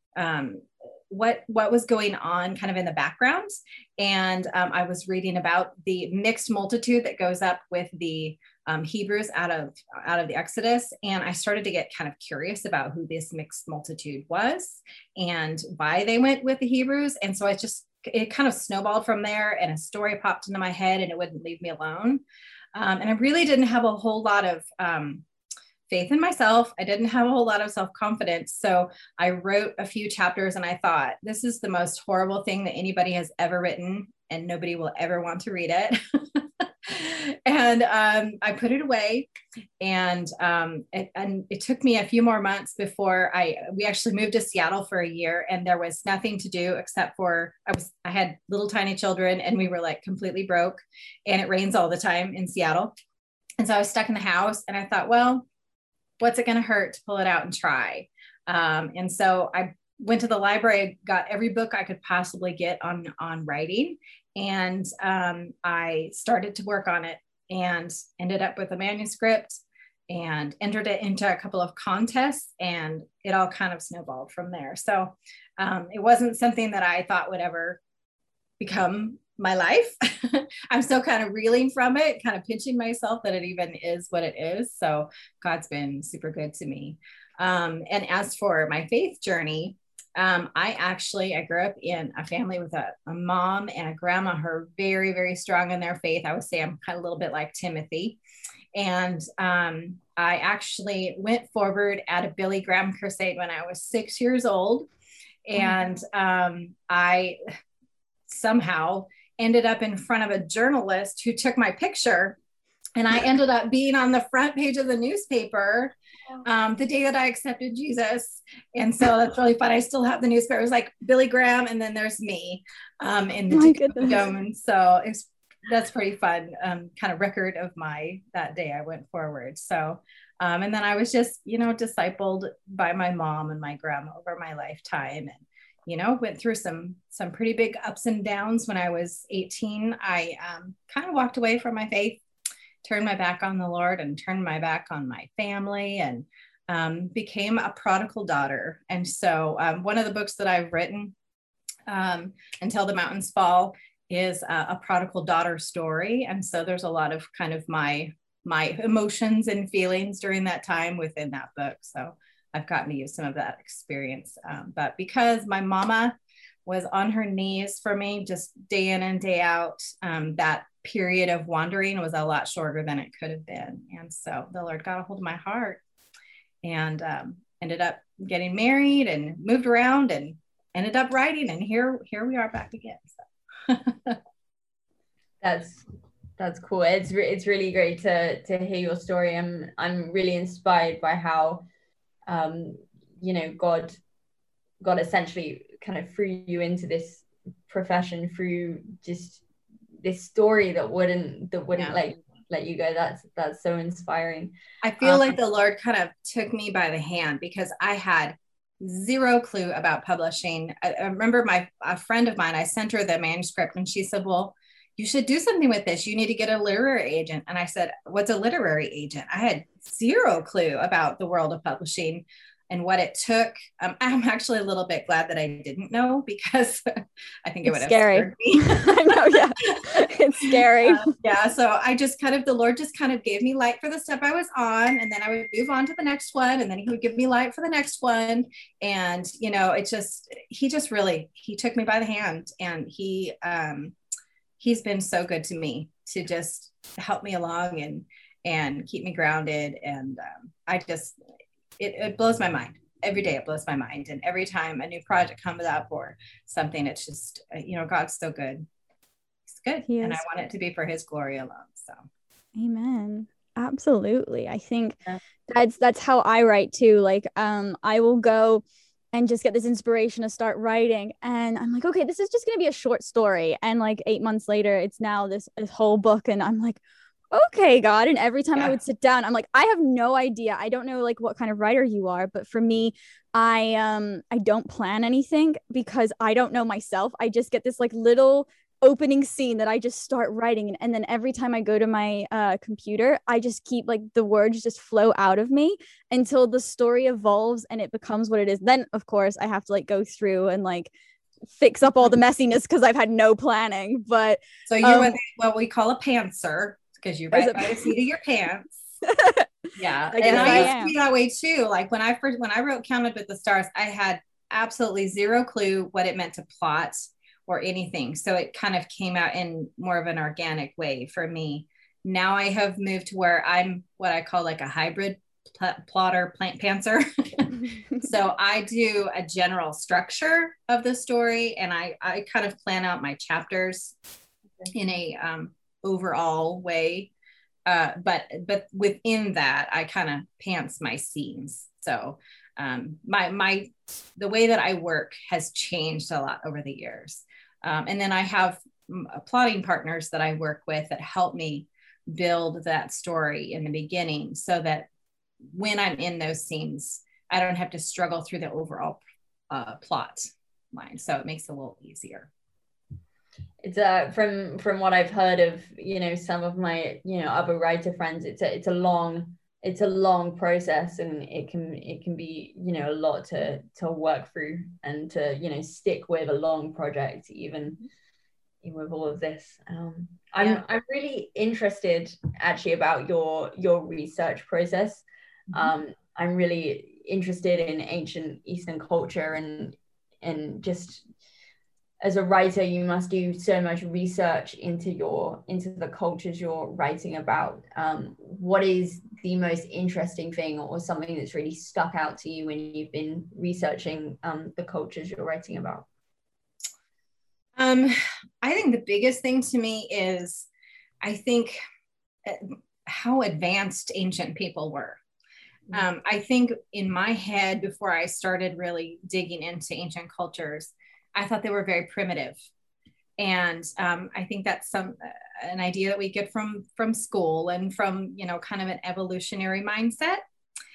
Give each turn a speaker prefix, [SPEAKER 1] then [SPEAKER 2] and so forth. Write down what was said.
[SPEAKER 1] um, what what was going on kind of in the background and um, i was reading about the mixed multitude that goes up with the um, hebrews out of out of the exodus and i started to get kind of curious about who this mixed multitude was and why they went with the hebrews and so i just it kind of snowballed from there and a story popped into my head and it wouldn't leave me alone um, and i really didn't have a whole lot of um, faith in myself. I didn't have a whole lot of self confidence. So I wrote a few chapters and I thought, this is the most horrible thing that anybody has ever written, and nobody will ever want to read it. and um, I put it away. And um, it, and it took me a few more months before I we actually moved to Seattle for a year, and there was nothing to do except for I was I had little tiny children, and we were like completely broke, and it rains all the time in Seattle. And so I was stuck in the house, and I thought, well, what's it going to hurt to pull it out and try? Um, and so I went to the library, got every book I could possibly get on on writing, and um, I started to work on it and ended up with a manuscript and entered it into a couple of contests and it all kind of snowballed from there so um, it wasn't something that i thought would ever become my life. I'm still kind of reeling from it, kind of pinching myself that it even is what it is. So God's been super good to me. Um, and as for my faith journey, um, I actually I grew up in a family with a, a mom and a grandma who are very very strong in their faith. I would say I'm kind of a little bit like Timothy, and um, I actually went forward at a Billy Graham crusade when I was six years old, and um, I somehow ended up in front of a journalist who took my picture. And I ended up being on the front page of the newspaper um, the day that I accepted Jesus. And so that's really fun. I still have the newspaper. It was like Billy Graham, and then there's me um, in the dome. And so it's that's pretty fun. Um, kind of record of my that day I went forward. So um, and then I was just you know discipled by my mom and my grandma over my lifetime, and you know, went through some some pretty big ups and downs when I was 18. I um, kind of walked away from my faith, turned my back on the Lord, and turned my back on my family, and um, became a prodigal daughter. And so, um, one of the books that I've written, um, Until the Mountains Fall, is a, a prodigal daughter story. And so, there's a lot of kind of my my emotions and feelings during that time within that book. So I've gotten to use some of that experience. Um, but because my mama was on her knees for me just day in and day out, um, that period of wandering was a lot shorter than it could have been. And so the Lord got a hold of my heart and um, ended up getting married and moved around and ended up writing. And here, here we are back again. So.
[SPEAKER 2] that's that's cool. It's re- it's really great to to hear your story. I'm I'm really inspired by how um, you know, God, God essentially kind of threw you into this profession through just this story that wouldn't that wouldn't yeah. let let you go. That's that's so inspiring.
[SPEAKER 1] I feel um, like the Lord kind of took me by the hand because I had zero clue about publishing. I, I remember my a friend of mine. I sent her the manuscript, and she said, "Well." you should do something with this. You need to get a literary agent. And I said, What's a literary agent? I had zero clue about the world of publishing and what it took. Um, I'm actually a little bit glad that I didn't know because I think it would have
[SPEAKER 3] scary. Me. I know, yeah, it's scary.
[SPEAKER 1] Um, yeah, so I just kind of the Lord just kind of gave me light for the step I was on, and then I would move on to the next one, and then He would give me light for the next one, and you know, it just He just really He took me by the hand, and He um, he's been so good to me to just help me along and and keep me grounded and um, i just it, it blows my mind every day it blows my mind and every time a new project comes up or something it's just uh, you know god's so good he's good he and i want it to be for his glory alone so
[SPEAKER 3] amen absolutely i think yeah. that's that's how i write too like um i will go and just get this inspiration to start writing. And I'm like, okay, this is just going to be a short story. And like eight months later, it's now this, this whole book. And I'm like, okay, God. And every time yeah. I would sit down, I'm like, I have no idea. I don't know like what kind of writer you are, but for me, I um I don't plan anything because I don't know myself. I just get this like little opening scene that I just start writing and, and then every time I go to my uh, computer I just keep like the words just flow out of me until the story evolves and it becomes what it is then of course I have to like go through and like fix up all the messiness because I've had no planning but
[SPEAKER 1] so you're um, what we call a pantser because you write by the seat of your pants yeah I and I, I used to be that way too like when I first when I wrote counted with the stars I had absolutely zero clue what it meant to plot or anything. So it kind of came out in more of an organic way for me. Now I have moved to where I'm what I call like a hybrid pl- plotter plant pantser. so I do a general structure of the story and I, I kind of plan out my chapters in a um, overall way. Uh, but but within that, I kind of pants my scenes. So um, my my the way that I work has changed a lot over the years. Um, and then I have uh, plotting partners that I work with that help me build that story in the beginning so that when I'm in those scenes, I don't have to struggle through the overall uh, plot line. So it makes it a little easier.
[SPEAKER 2] It's uh from from what I've heard of you know some of my you know other writer friends. It's a it's a long it's a long process and it can it can be you know a lot to to work through and to you know stick with a long project even with all of this um i'm yeah. i'm really interested actually about your your research process mm-hmm. um i'm really interested in ancient eastern culture and and just as a writer you must do so much research into your into the cultures you're writing about. Um, what is the most interesting thing or something that's really stuck out to you when you've been researching um, the cultures you're writing about?
[SPEAKER 1] Um, i think the biggest thing to me is i think uh, how advanced ancient people were. Mm-hmm. um, I think in my head, before I started really digging into ancient cultures, I thought they were very primitive. And um, I think that's some uh, an idea that we get from from school and from you know kind of an evolutionary mindset.